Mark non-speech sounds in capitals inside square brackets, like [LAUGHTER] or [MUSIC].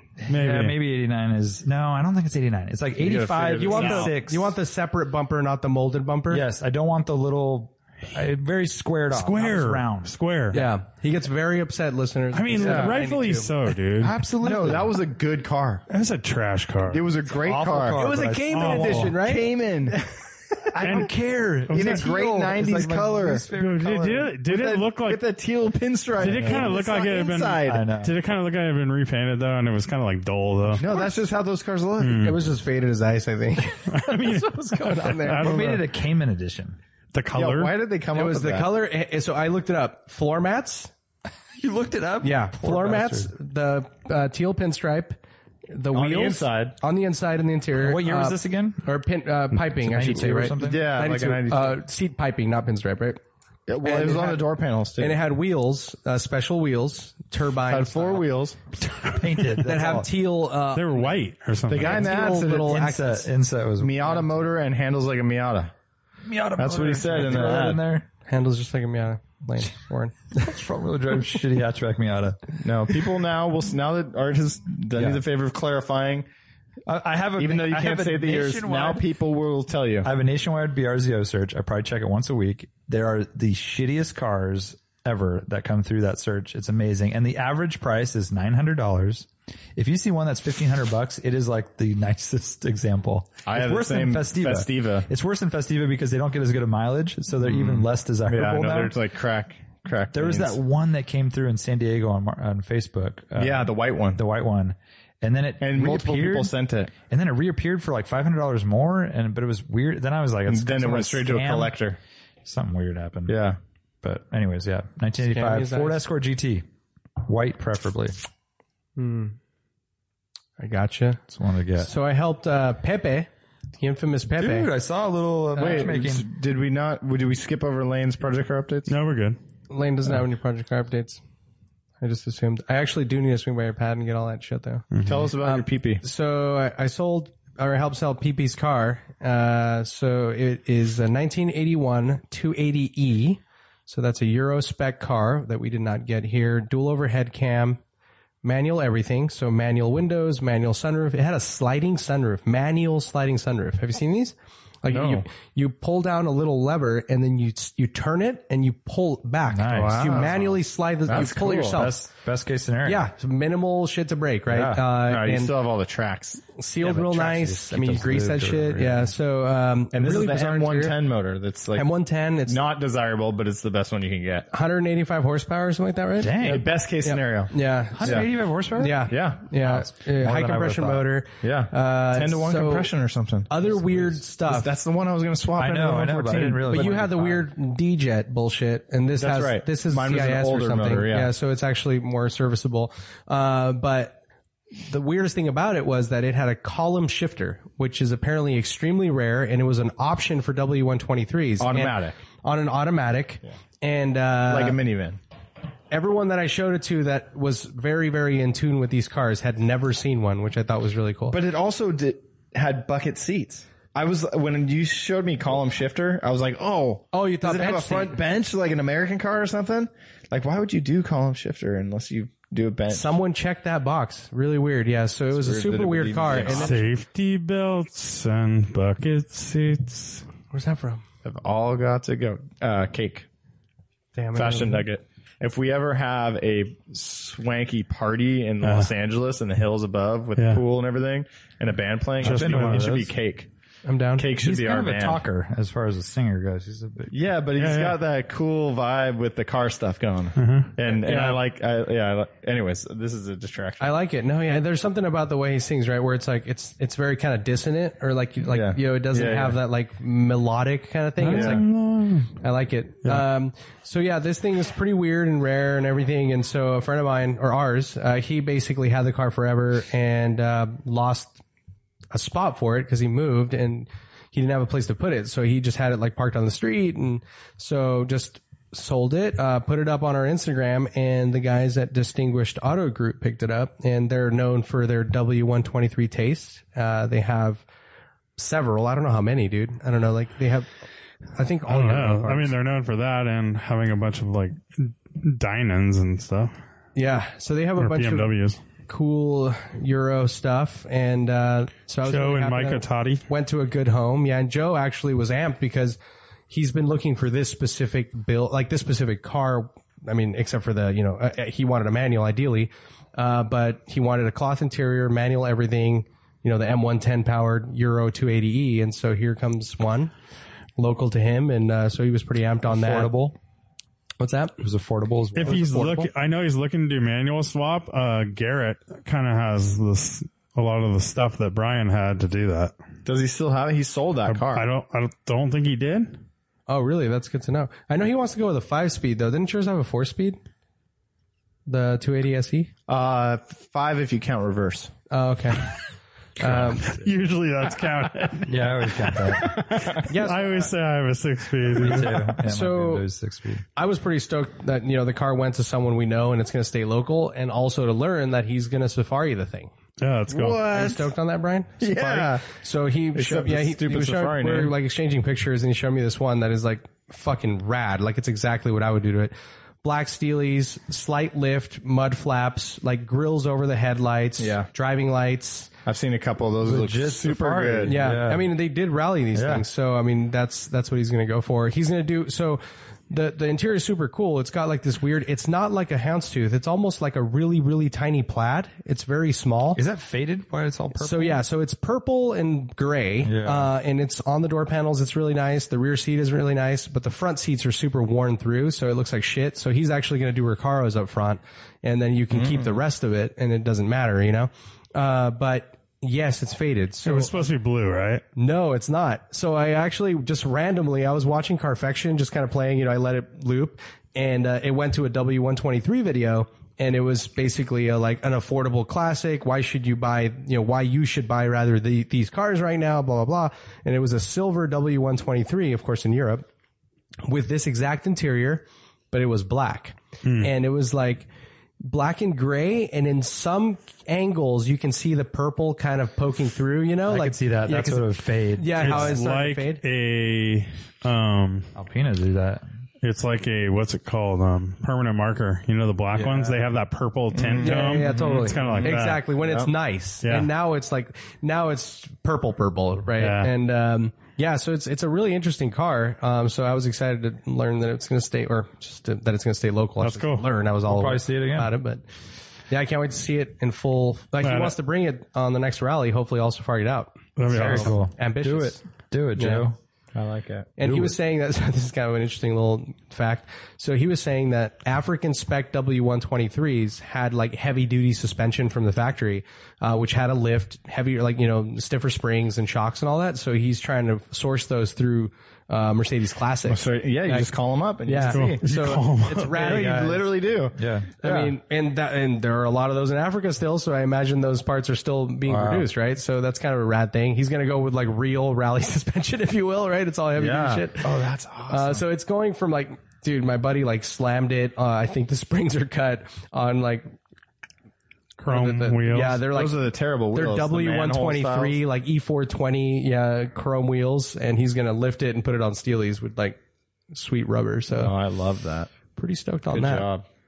maybe. Yeah, maybe 89 is. No, I don't think it's 89. It's like 85. You want the- 86. You want the separate bumper, not the molded bumper. Yes, I don't want the little. I, very squared off. not square just round. square. Yeah, he gets very upset, listeners. I mean, rightfully so, dude. Absolutely. No, that was a good car. That's a trash car. It was a great car. it was a Cayman Oh. edition, right? Cayman I don't care. in a great '90s color. Dude, did, did it look like? with the teal pinstripe? Did it kind of look like it had been? inside? I know. Did it kind of look like it had been repainted though? And it was kind of like dull though. No, that's just how those cars look. It was just faded as ice, I think. [LAUGHS] I mean, what's going on I there? don't We made know. it a Cayman edition. the Yeah, color. why did they come It up was with the that? color. eh, eh, So I looked it up. Floor mats. You looked it up? Yeah, floor mats. The uh, teal pinstripe. The On the wheels inside. on the inside and the interior. What year Uh, was this again? Or pin uh, piping, I should say, 92 or right? something? Yeah, like a 92. Uh, seat piping, not pinstripe, right? Yeah, well, And it was it on had- the door panels too. And it had wheels, uh, special wheels, turbine. had four wheels. Painted. [LAUGHS] that have teal uh, They were white or something. The guy in the Teal accident, little little inset, inset was Miata motor and handles like a Miata. Miata That's what he motor. said in Throw the that ad. in there. handles, just like a Miata Lane Warren. Front wheel drive shitty hatchback Miata. No, people now will now that Art has done you the favor of clarifying, I, I have a even though you I can't have a say the years, now nationwide- people will tell you. I have a nationwide BRZO search. I probably check it once a week. There are the shittiest cars ever that come through that search. It's amazing, and the average price is nine hundred dollars. If you see one that's fifteen hundred bucks, it is like the [LAUGHS] nicest example. I it's have the worse same than Festiva. Festiva. Mm. It's worse than Festiva because they don't get as good a mileage, so they're even less desirable yeah, I know now. there's like crack, crack. There was that one that came through in San Diego on Mar- on Facebook. Uh, Yeah, the white one. the white one, and then it and multiple reappeared, people sent it. and then it reappeared for like five hundred dollars more, and but it was weird. Then I was like, it's Then it some went straight to a scam. collector. Something weird happened. Yeah. but anyways, yeah, Scam 1985 is Ford nice. Escort GT, white preferably. I gotcha. That's one to get. So I helped uh, Pepe, the infamous Pepe. Dude, I saw a little uh, Wait, s- matchmaking. Did we not? Did we skip over Lane's project car updates? No, we're good. Lane doesn't have any project car updates. I just assumed. I actually do need to swing by your pad and get all that shit though. Tell us Uh, about your pee So I, I sold or I helped sell PP's car. Uh, so it is a 1981 280e. E. So that's a Euro spec car that we did not get here. Dual overhead cam, manual everything. So manual windows, manual sunroof. It had a sliding sunroof, manual sliding sunroof. Have you seen these? Like you, you pull down a little lever and then you you turn it and you pull back. Nice. You manually slide the. you pull it yourself. Best, best case scenario. yeah, it's minimal shit to break, right? Yeah. Uh, No, you and- still have all the tracks. sealed Yeah, but real tracks, you nice. just I keep mean, you those grease that lubed or- shit. Yeah. So, um, And this really is the bizarre interior. M110 motor. That's like M110. It's not desirable, but it's the best one you can get. 185 horsepower or something like that, right? Dang. Yeah, best case scenario. Yeah. 185 horsepower? Yeah. Yeah. Yeah. That's Uh, more than I high would've compression thought. motor. Yeah. Uh, 10 to 1 so compression or something. Other weird stuff. That's the one I was going to swap I into know, the I know, but I 114. didn't realize. but you had the weird D-Jet bullshit, and this That's has right. this is Mine was CIS an older or something. motor, yeah. so it's actually more serviceable. Uh, but the weirdest thing about it was that it had a column shifter, which is apparently extremely rare, and it was an option for W123s Automatic. And- on an automatic. And uh, like a minivan. everyone that I showed it to that was very, very in tune with these cars had never seen one, which I thought was really cool. But it also did, had bucket seats. I was when you showed me column shifter, I was like, oh, Oh, you thought does it have a bench front seat. bench like an American car or something? Like, why would you do column shifter unless you do a bench? someone checked that box. Really weird. Yeah. So it was a weird that super it would weird even car. be And an then- Safety belts and bucket seats. where's that from? have all got to go. Uh, cake. Damn it. Mm-hmm. fashion nugget. If we ever have a swanky party in Los Angeles and the hills above with Yeah. a pool and everything and a band playing, it should, been be, to one it of should be those. Cake. I'm down. Cake should He's be kind our of a band. talker as far as a singer goes. He's a big. Yeah, but he's yeah. got that cool vibe with the car stuff going. And, and I like, I, yeah, I like, anyways, this is a distraction. I like it. No, yeah, there's something about the way he sings, right? Where it's like it's it's very kind of dissonant, or like you- like Yeah. you know, it doesn't Yeah, yeah. Mm-hmm. have that like melodic kind of thing. It's like I like it. Um, so yeah, this thing is pretty weird and rare and everything. And so a friend of mine or ours, uh, he basically had the car forever and uh, lost a spot for it because he moved and he didn't have a place to put it. So he just had it like parked on the street. And so just sold it, uh, put it up on our Instagram and the guys at Distinguished Auto Group picked it up and they're known for their W123 taste. Uh, they have several. I don't know how many, dude. I don't know. Like they have, I think all I don't your know. cars. Uh, I mean, they're known for that and having a bunch of like dinans and stuff. Yeah, so they have a Or bunch of BMWs. cool Euro stuff, and uh, so I was Joe really and happy Micah that I Toddy. went to a good home. Yeah, and Joe actually was amped because he's been looking for this specific build, like this specific car. I mean, except for the you know uh, uh, he wanted a manual ideally, uh, but he wanted a cloth interior, manual everything. You know the M110 powered Euro 280e, and so here comes one local to him, and uh, so he was pretty amped on that. Affordable. What's that? It was affordable as well. If he's look, I know he's looking to do manual swap. Uh, Garrett kind of has this a lot of the stuff that Brian had to do that. Does he still have it? He sold that car. I don't. I don't- don't think he did. Oh, really? That's good to know. I know he wants to go with a five speed though. Didn't yours have a four speed? The 280 SE. Uh, five if you count reverse. Oh, okay. um, Usually [LAUGHS] that's counted. Yeah, I always count [LAUGHS] that. I always say I have a six speed. Yeah, So- so six feet. I was pretty stoked that you know the car went to someone we know and it's going to stay local, and also to learn that he's going to safari the thing. Yeah, let's go. Are you stoked on that, Brian? Yeah. So he, showed, the yeah, he, stupid he was showing, safari we were name. like exchanging pictures, and he showed me this one that is like fucking rad. Like it's exactly what I would do to it. Black Steelies, slight lift, mud flaps, like grills over the headlights, Yeah. driving lights. I've seen a couple of those. Look Legit super Safari. good. Yeah. Yeah. I mean, they did rally these things. So, I mean, that's, that's what he's going to go for. He's going to do, so the, the interior is super cool. It's got like this weird, it's not like a houndstooth. It's almost like a really, really tiny plaid. It's very small. Is that faded? Why it's all purple? So yeah, so it's purple and gray, uh, and it's on the door panels. It's really nice. The rear seat is really nice, but the front seats are super worn through, so it looks like shit. So he's actually going to do Recaro's up front, and then you can keep the rest of it, and it doesn't matter, you know. Uh, but yes, it's faded. So It was supposed to be blue, right? no, it's not. So I actually just randomly, I was watching Carfection, just kind of playing, you know, I let it loop and uh, it went to a W123 video and it was basically a, like an affordable classic. Why should you buy, you know, why you should buy rather the, these cars right now, blah, blah, blah. And it was a silver W123, of course, in Europe with this exact interior, but it was black. Hmm. And it was like black and gray. And in some angles, you can see the purple kind of poking through, you know, I like could see that. Yeah, that 'cause- sort of fade. yeah, how Oh, it's It's starting like to fade. a um, Alpina do that. it's like a what's it called? Um, permanent marker. You know the black ones. They have that purple tint to Yeah, them. yeah, totally. Mm-hmm. It's kind of like that. exactly when it's nice, Yeah. and now it's like now it's purple, purple, right? Yeah. And um, yeah, so it's it's a really interesting car. Um, so I was excited to learn that it's going to stay, or just to, that it's going to stay local. I That's should cool. Learn. I was all probably over see it again. about it, but yeah, I can't wait to see it in full. Like he Right. wants to bring it on the next rally. Hopefully, also far it out. That'd be awesome. Cool. Ambitious. Do it. Do it, Joe. I like it. And he was saying that [LAUGHS] this is kind of an interesting little fact. So he was saying that African spec W123s had like heavy duty suspension from the factory, uh, which had a lift, heavier, like, you know, stiffer springs and shocks and all that. So he's trying to source those through, uh, Mercedes Oh, Classic. So yeah, you just call them up and Yeah. you just see. [LAUGHS] [LAUGHS] So it's Yeah, rad. you guys. literally do. Yeah. I mean, and that, and there are a lot of those in Africa still. So I imagine those parts are still being produced, right? So that's kind of a rad thing. He's going to go with like real rally [LAUGHS] suspension, if you will, right? It's all heavy Yeah. duty shit. Oh, that's awesome. Uh, so it's going from like, dude, my buddy like slammed it. Uh, I think the [LAUGHS] springs are cut on like, Chrome the- wheels. yeah, they're like, Those are the terrible they're wheels. the manhole styles. W123, like E420, yeah, chrome wheels. And he's going to lift it and put it on steelies with like sweet rubber. So Oh, I love that. pretty stoked on Good that. job.